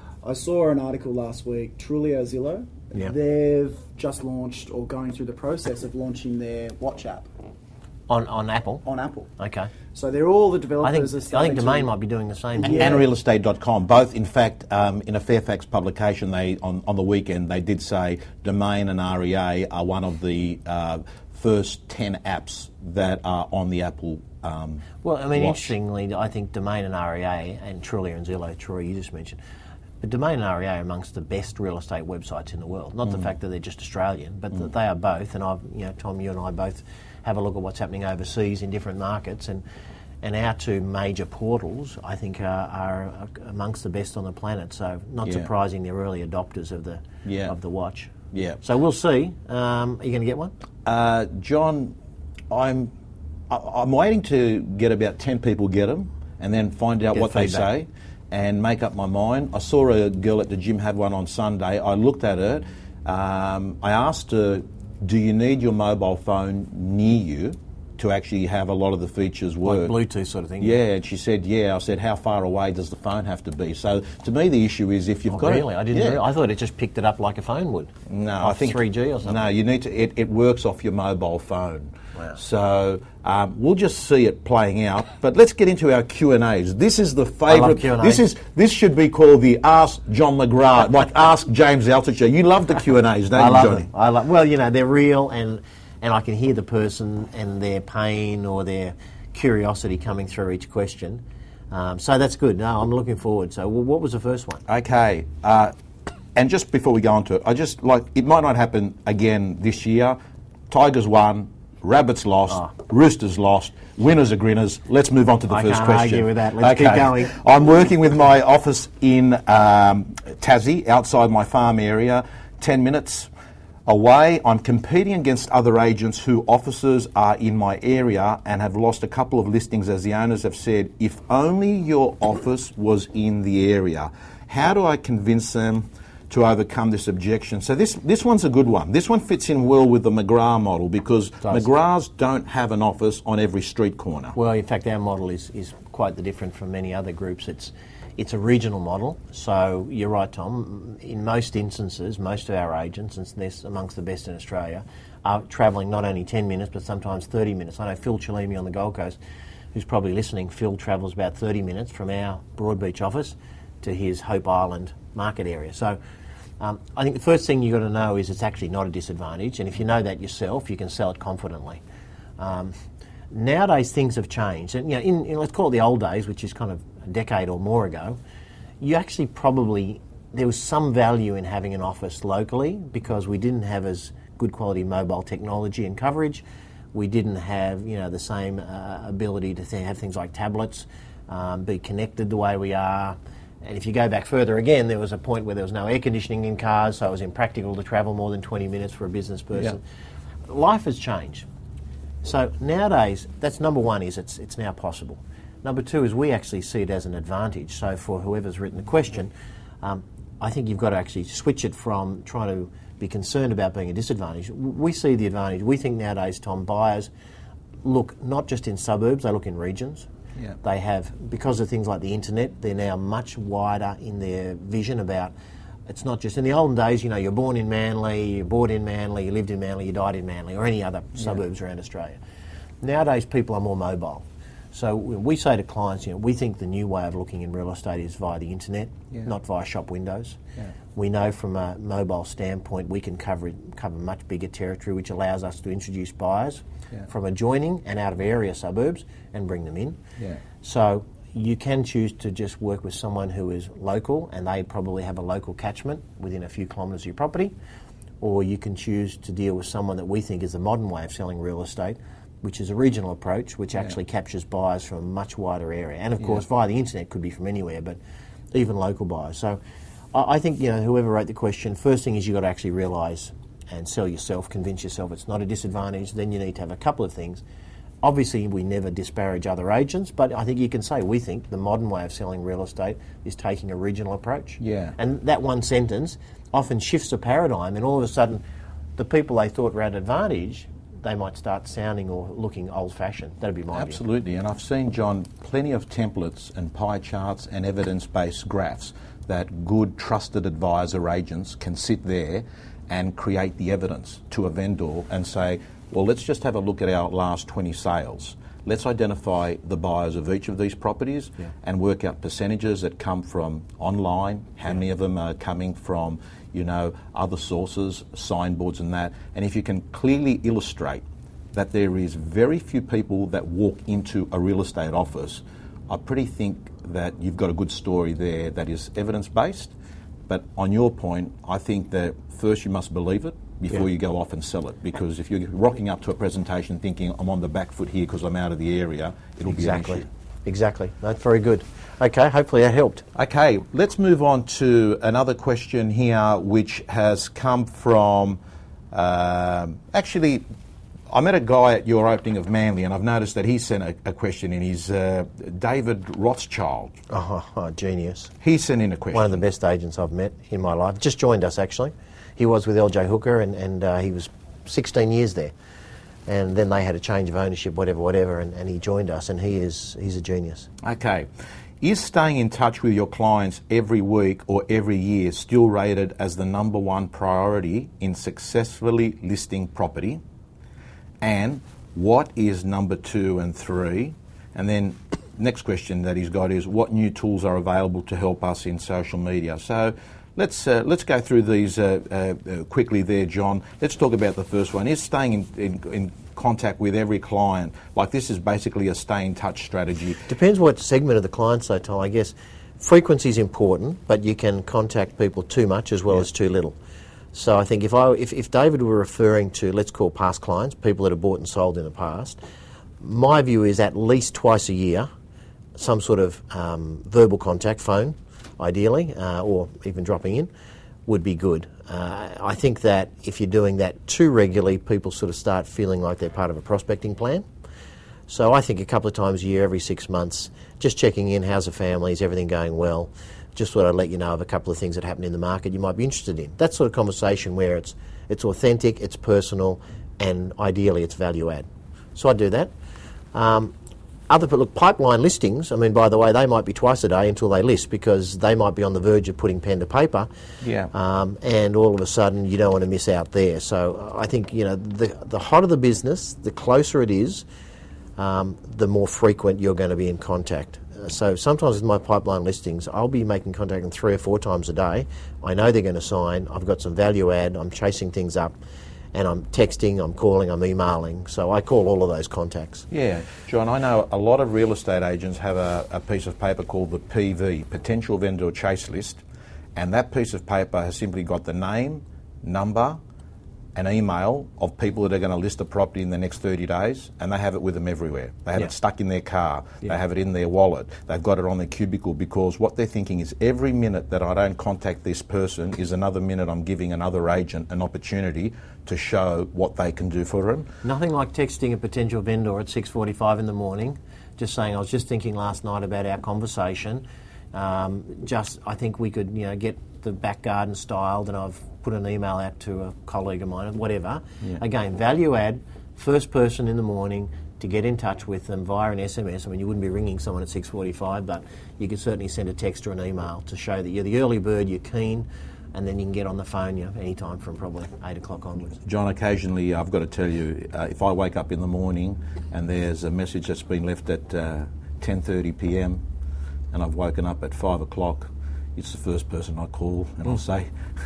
I saw an article last week. Trulia Zillow. Yeah. They've just launched or going through the process of launching their watch app On, on Apple? on Apple. Okay. So they're all the I developers. think, are I starting think to- Domain might be doing the same. And, thing. and realestate.com. Both, in fact, um, in a Fairfax publication, they on, on the weekend they did say Domain and REA are one of the uh, first ten apps that are on the Apple. Um, Well, I mean, watch. interestingly, I think Domain and REA and Trulia and Zillow, Troy, you just mentioned, but Domain and REA are amongst the best real estate websites in the world. Not the fact that they're just Australian, but that they are both. And I've, you know, Tom, you and I both have a look at what's happening overseas in different markets, and and our two major portals, I think, are, are amongst the best on the planet. So not Yeah. surprising they're early adopters of the Yeah. of the watch. Yeah. So we'll see. Um, are you going to get one? Uh, John, I'm I'm waiting to get about ten people get them, and then find out Get what they say, and make up my mind. I saw a girl at the gym have one on Sunday. I looked at it. Um, I asked her, "Do you need your mobile phone near you to actually have a lot of the features work?" Like Bluetooth sort of thing. Yeah, and she said, "Yeah." I said, "How far away does the phone have to be?" So to me, the issue is if you've Oh, got it- really? I didn't. Yeah. I thought it just picked it up like a phone would. No, Like I think 3G or something. No, you need to. It, it works off your mobile phone. Wow. So um, we'll just see it playing out. But let's get into our Q and A's. This is the favourite. Q&A. This is this should be called the Ask John McGrath, like Ask James Altucher. You love the Q and A's, don't I you, love Johnny? them. I love. Well, you know, they're real, and and I can hear the person and their pain or their curiosity coming through each question. Um, so that's good. No, I'm looking forward. So, well, what was the first one? Okay. Uh, and just before we go on to it, I just like it might not happen again this year. Tigers won, rabbits lost, Oh. roosters lost. Winners are grinners. Let's move on to the I first can't question. argue with that. Let's keep going. I'm working with my office in um, Tassie, outside my farm area, 10 minutes away. I'm competing against other agents who offices are in my area and have lost a couple of listings, as the owners have said. If only your office was in the area, how do I convince them? To overcome this objection. So, this, this one's a good one. This one fits in well with the McGrath model because Does. McGraths don't have an office on every street corner. Well, in fact, our model is, is quite the different from many other groups. It's it's a regional model. So you're right, Tom. In most instances, most of our agents, and they're amongst the best in Australia, are travelling not only 10 minutes but sometimes 30 minutes. I know Phil Chalimi on the Gold Coast, who's probably listening. Phil travels about 30 minutes from our Broadbeach office to his Hope Island market area. So Um, I think the first thing you've got to know is it's actually not a disadvantage, and if you know that yourself, you can sell it confidently. Um, nowadays, things have changed, and you know, in, in, let's call it the old days, which is kind of a decade or more ago. You actually probably there was some value in having an office locally because we didn't have as good quality mobile technology and coverage. We didn't have you know the same uh, ability to th- have things like tablets, um, be connected the way we are. And if you go back further again, there was a point where there was no air conditioning in cars, so it was impractical to travel more than 20 minutes for a business person. Yeah. Life has changed. So nowadays, that's number one is it's, it's now possible. Number two is we actually see it as an advantage. So for whoever's written the question, um, I think you've got to actually switch it from trying to be concerned about being a disadvantage. We see the advantage. We think nowadays, Tom, buyers look not just in suburbs, they look in regions. Yeah. They have, because of things like the internet, they're now much wider in their vision about it's not just in the olden days, you know, you're born in Manly, you're born in Manly, you lived in Manly, you died in Manly, or any other suburbs yeah. around Australia. Nowadays, people are more mobile. So we say to clients, you know, we think the new way of looking in real estate is via the internet, yeah. not via shop windows. Yeah. We know from a mobile standpoint we can cover cover much bigger territory, which allows us to introduce buyers yeah. from adjoining and out of area suburbs and bring them in. So you can choose to just work with someone who is local and they probably have a local catchment within a few kilometres of your property, or you can choose to deal with someone that we think is the modern way of selling real estate which is a regional approach, which yeah. actually captures buyers from a much wider area. And of yeah. course, via the internet could be from anywhere, but even local buyers. So I, I think you know whoever wrote the question, first thing is you've got to actually realise and sell yourself, convince yourself it's not a disadvantage. Then you need to have a couple of things. Obviously, we never disparage other agents, but I think you can say we think the modern way of selling real estate is taking a regional approach. Yeah. And that one sentence often shifts a paradigm, and all of a sudden, the people they thought were at advantage they might start sounding or looking old fashioned. That'd be my Absolutely, view. and I've seen, John, plenty of templates and pie charts and evidence based graphs that good, trusted advisor agents can sit there and create the evidence to a vendor and say, well, let's just have a look at our last 20 sales. Let's identify the buyers of each of these properties yeah. and work out percentages that come from online, how yeah. many of them are coming from you know, other sources, signboards and that. And if you can clearly illustrate that there is very few people that walk into a real estate office, I pretty think that you've got a good story there that is evidence based. But on your point, I think that first you must believe it before yeah. you go off and sell it. Because if you're rocking up to a presentation thinking I'm on the back foot here because I'm out of the area, it'll exactly. be an issue. Exactly. That's very good. Okay, hopefully that helped. Okay, let's move on to another question here, which has come from. Um, actually, I met a guy at your opening of Manly, and I've noticed that he sent a, a question in. He's uh, David Rothschild. Oh, oh, genius. He sent in a question. One of the best agents I've met in my life. Just joined us, actually. He was with LJ Hooker, and, and uh, he was 16 years there and then they had a change of ownership, whatever, whatever, and, and he joined us, and he is he's a genius. Okay. Is staying in touch with your clients every week or every year still rated as the number one priority in successfully listing property? And what is number two and three? And then next question that he's got is what new tools are available to help us in social media? So let's uh, let's go through these uh, uh, quickly there, John. Let's talk about the first one. Is staying in, in, in contact with every client. Like this is basically a stay in touch strategy. Depends what segment of the client, so Tom. I guess frequency is important, but you can contact people too much as well yeah. as too little. So I think if I if, if David were referring to let's call past clients, people that have bought and sold in the past, my view is at least twice a year, some sort of um, verbal contact, phone, ideally, uh, or even dropping in, would be good. Uh, I think that if you're doing that too regularly, people sort of start feeling like they're part of a prospecting plan. So I think a couple of times a year, every six months, just checking in, how's the family, is everything going well? Just thought I'd let you know of a couple of things that happen in the market you might be interested in. That sort of conversation where it's it's authentic, it's personal, and ideally it's value add. So I do that. Um, other look pipeline listings. I mean, by the way, they might be twice a day until they list because they might be on the verge of putting pen to paper. Yeah. Um, and all of a sudden, you don't want to miss out there. So I think you know the the hotter the business, the closer it is, um, the more frequent you're going to be in contact. Uh, so sometimes with my pipeline listings, I'll be making contact with three or four times a day. I know they're going to sign. I've got some value add. I'm chasing things up, and I'm texting, I'm calling, I'm emailing. So I call all of those contacts. Yeah, John, I know a lot of real estate agents have a, a piece of paper called the PV, Potential Vendor Chase List, and that piece of paper has simply got the name, number, an email of people that are going to list a property in the next 30 days, and they have it with them everywhere. They have Yeah. it stuck in their car, they have it in their wallet, they've got it on their cubicle because what they're thinking is every minute that I don't contact this person is another minute I'm giving another agent an opportunity to show what they can do for them. Nothing like texting a potential vendor at 6:45 in the morning, just saying I was just thinking last night about our conversation. Um, just I think we could you know get the back garden styled, and I've put an email out to a colleague of mine, whatever. Again, value add, first person in the morning to get in touch with them via an SMS. I mean, you wouldn't be ringing someone at 6:45, but you could certainly send a text or an email to show that you're the early bird, you're keen, and then you can get on the phone you know, any time from probably eight o'clock onwards. John, occasionally I've got to tell you, uh, if I wake up in the morning and there's a message that's been left at uh, 10:30 p.m. and I've woken up at five o'clock, it's the first person I call and I'll say,